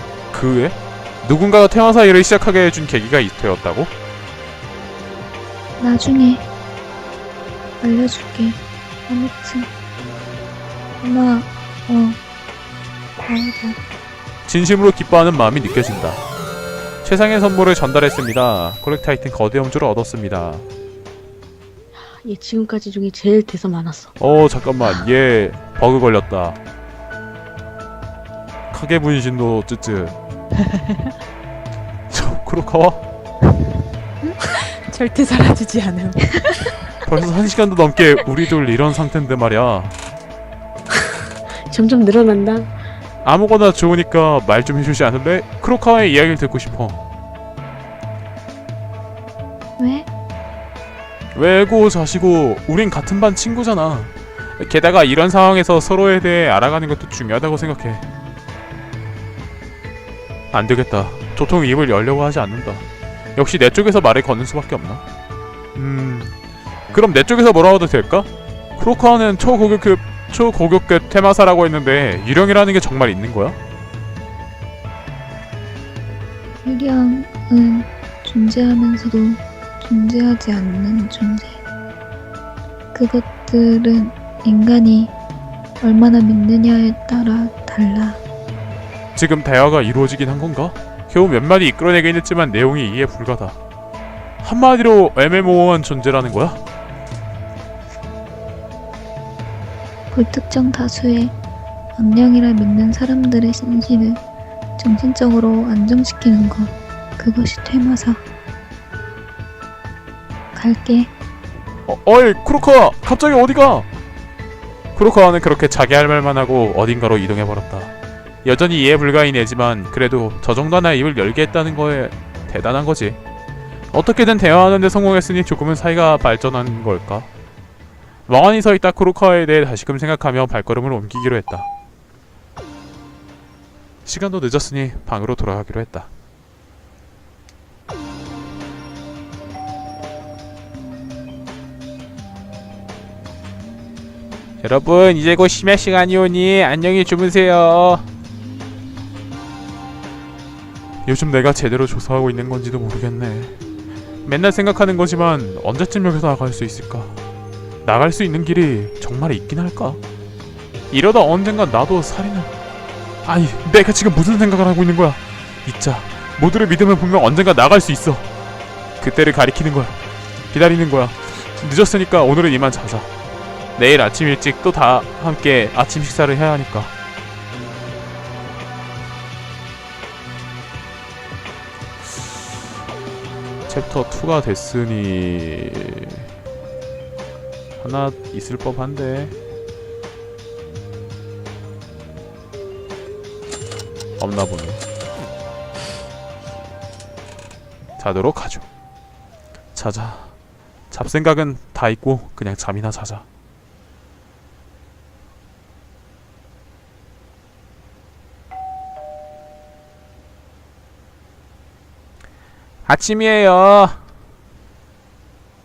그 외? 누군가가 테마사 일을 시작하게 해준 계기가 이- 되었다고? 나중에 알려줄게. 아무튼. 엄마, 어, 과하다. 진심으로 기뻐하는 마음이 느껴진다. 최상의 선물을 전달했습니다. 콜렉트 아이템 거대 염주를 얻었습니다. 얘 지금까지 중에 제일 대서 많았어. 어 잠깐만 얘 버그 걸렸다. 카게 분신도 쯔쯔. 저 쿠로카와 절대 사라지지 않음. 벌써 한 시간도 넘게 우리 둘 이런 상태인데 말이야. 점점 늘어난다. 아무거나 좋으니까 말 좀 해주지 않을래? 크로카와의 이야기를 듣고 싶어. 왜? 왜고 자시고 우린 같은 반 친구잖아. 게다가 이런 상황에서 서로에 대해 알아가는 것도 중요하다고 생각해. 안 되겠다. 도통 입을 열려고 하지 않는다. 역시 내 쪽에서 말을 거는 수밖에 없나? 음, 그럼 내 쪽에서 뭐라고 해도 될까? 크로카와는 초고격급 초고격급 테마사라고 했는데 유령이라는 게 정말 있는 거야? 유령은 존재하면서도 존재하지 않는 존재. 그것들은 인간이 얼마나 믿느냐에 따라 달라. 지금 대화가 이루어지긴 한 건가? 겨우 몇 마디 이끌어내긴 했지만 내용이 이해 불가다. 한마디로 애매모호한 존재라는 거야? 불특정 다수의 악령이라 믿는 사람들의 신신을 정신적으로 안정시키는 것. 그것이 퇴마사. 갈게. 어, 어이 크로커 갑자기 어디가? 크로커는 그렇게 자기 할 말만 하고 어딘가로 이동해 버렸다. 여전히 이해 불가인 애지만 그래도 저 정도 하나 입을 열게 했다는 거에 대단한 거지. 어떻게든 대화하는데 성공했으니 조금은 사이가 발전한 걸까? 멍하니 서 있다 크로커에 대해 다시금 생각하며 발걸음을 옮기기로 했다. 시간도 늦었으니 방으로 돌아가기로 했다. 여러분 이제 곧 심야 시간이 오니 안녕히 주무세요. 요즘 내가 제대로 조사하고 있는 건지도 모르겠네. 맨날 생각하는 거지만 언제쯤 여기서 나갈 수 있을까? 나갈 수 있는 길이 정말 있긴 할까? 이러다 언젠가 나도 살인을 아니 내가 지금 무슨 생각을 하고 있는 거야? 있자 모두를 믿으면 분명 언젠가 나갈 수 있어. 그때를 가리키는 거야. 기다리는 거야. 늦었으니까 오늘은 이만 자자. 내일 아침 일찍 또 다 함께 아침 식사를 해야 하니까. 챕터 2가 됐으니 하나 있을 법한데 없나 보네. 자도록 하죠. 자자. 잡생각은 다 있고 그냥 잠이나 자자. 아침이에요.